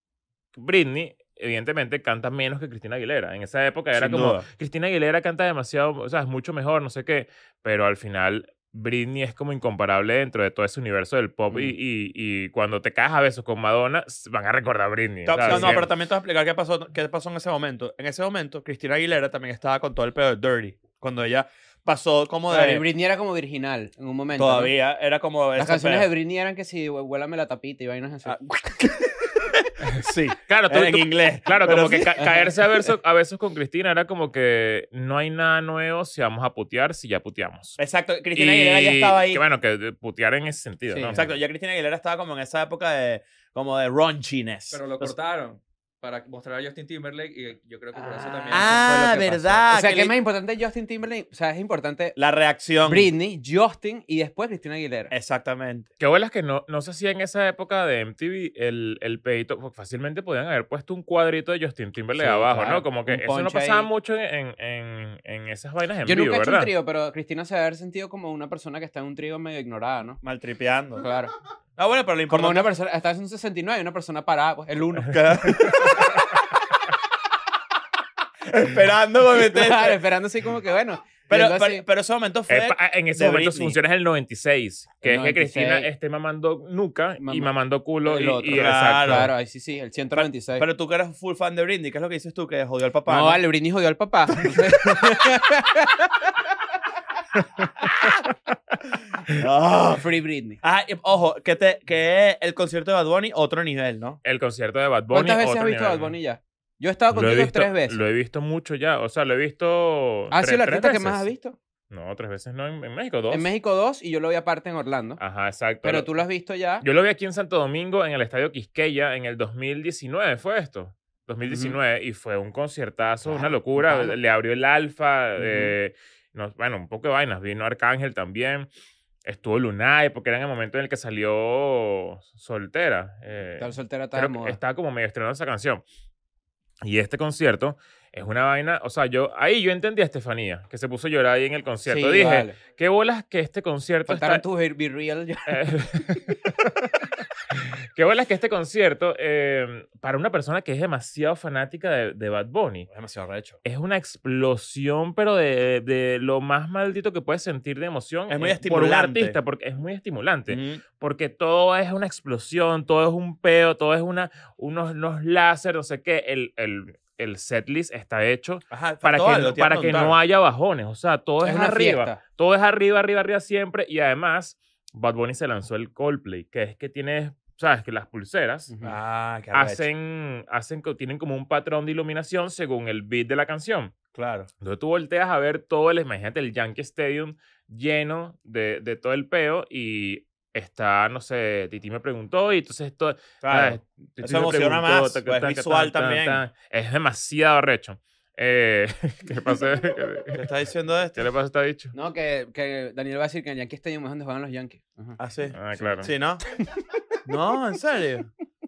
Britney evidentemente canta menos que Cristina Aguilera. En esa época era sin como, duda. Cristina Aguilera canta demasiado, o sea, es mucho mejor, no sé qué, pero al final Britney es como incomparable dentro de todo ese universo del pop y, Mm. y- y cuando te caes a besos con Madonna, s- van a recordar a Britney. No, ¿sabes? no, no, Siempre. pero también te voy a explicar qué pasó, qué pasó en ese momento. En ese momento, Cristina Aguilera también estaba con todo el pedo de Dirty. Cuando ella pasó como de... Claro, y Britney era como virginal en un momento. ¿no? todavía era como... Las ese canciones de pedo. Britney eran que si huélame la tapita y vainas así. Ah, Sí, Claro, tú- era en tú- inglés. claro, Pero como sí. que ca- caerse a besos, a besos con Cristina era como que no hay nada nuevo si vamos a putear, si ya puteamos. Exacto, Cristina Aguilera ya estaba ahí. Que bueno, que de- putear en ese sentido, Sí. ¿no? Exacto, ya Cristina Aguilera estaba como en esa época de... Como de raunchiness. Pero lo Entonces, cortaron para mostrar a Justin Timberlake y yo creo que por eso también. Ah, eso fue lo que pasó. verdad. o sea, que que es le- más importante Justin Timberlake. O sea, es importante La reacción. Britney, Justin y después Cristina Aguilera. Exactamente. Qué bolas que no, no se hacía en esa época de MTV el, el pedito. porque Fácilmente podían haber puesto un cuadrito de Justin Timberlake Sí, abajo, claro, ¿no? Como que un eso no ponche pasaba ahí. mucho en, en- en esas vainas en Yo vivo, nunca he hecho ¿verdad? un trío, pero Cristina se debe haber sentido como una persona que está en un trío medio ignorada, ¿no? Maltripeando. Claro. Ah, bueno, pero lo Como importante. una persona, está en un 69 y una persona parada, pues, el uno. Esperando para meter. Claro, esperando así como que bueno. pero, viendo así. pero, pero ese momento fue. Es pa- en ese de momento Britney. funciona es el 96, que El es que Cristina 96. esté mamando nuca y Mamá- mamando culo. el y, otro. y- Claro. exacto. Claro, ahí sí, sí, el 196. Pero tú que eres full fan de Britney, ¿qué es lo que dices tú? Que jodió al papá. no, ¿no? vale, Britney jodió al papá. Ah. Free Britney. Ah, y- ojo, que, te, que el concierto de Bad Bunny, otro nivel, ¿no? El concierto de Bad Bunny. ¿Cuántas veces otro has visto a nivel. Bad Bunny ya? Yo he estado Lo he contigo visto, tres veces. Lo he visto mucho ya. O sea, lo he visto. ¿Ha sido el tres- tres artista que más veces. has visto? No, tres veces no. En, en México, dos. En México dos y yo lo vi aparte en Orlando. Ajá, exacto. pero tú lo has visto ya. Yo lo vi aquí en Santo Domingo, en el Estadio Quisqueya, en el 2019, fue esto. 2019, y fue un conciertazo, una Claro, locura. claro. Le abrió el Alfa, Ujú. eh, no- bueno, un poco de vainas. Vino Arcángel también. Estuvo Lunay, porque era en el momento en el que salió soltera. eh, Tal soltera está de creo que moda. estaba como medio estrenando esa canción. Y este concierto es una vaina. O sea, yo ahí yo entendí a Estefanía, que se puso a llorar ahí en el concierto. Sí, Dije, vale. qué bolas que este concierto Faltaron está, tus Be- Be Real. yo- Qué bueno es que este concierto, eh, para una persona que es demasiado fanática de, de Bad Bunny, demasiado recho. es una explosión, pero de, de lo más maldito que puedes sentir de emoción. Es muy eh, Por un estimulante. artista, porque es muy estimulante. Porque todo es una explosión, todo es un peo, todo es una, unos, unos láser, no sé qué. El, el, el setlist está hecho Ajá, para, que, algo, no- para que no haya bajones. O sea, todo es, una pues, arriba. fiesta. Todo es arriba, arriba, arriba siempre. Y además, Bad Bunny se lanzó el Coldplay, que es que tiene, sabes, que las pulseras Ujú. Ah, qué arrecho. hacen, hacen, co- tienen como un patrón de iluminación según el beat de la canción. Claro. Entonces tú volteas a ver todo el, imagínate el Yankee Stadium lleno de, de todo el peo y está, no sé, Titi me preguntó y entonces todo, Claro. ¿sabes? Titi Eso me emociona preguntó, más, taca, pues, es taca, tan, visual tan, también. tan. Es demasiado recho. Eh, ¿Qué pasa? ¿Qué ¿Qué está diciendo esto? qué le pasa? Está dicho. No, que, que Daniel va a decir que en Yankee Stadium es donde juegan los Yankees. Ajá. Ah, sí. Ah, claro. Sí, ¿no? No, en serio.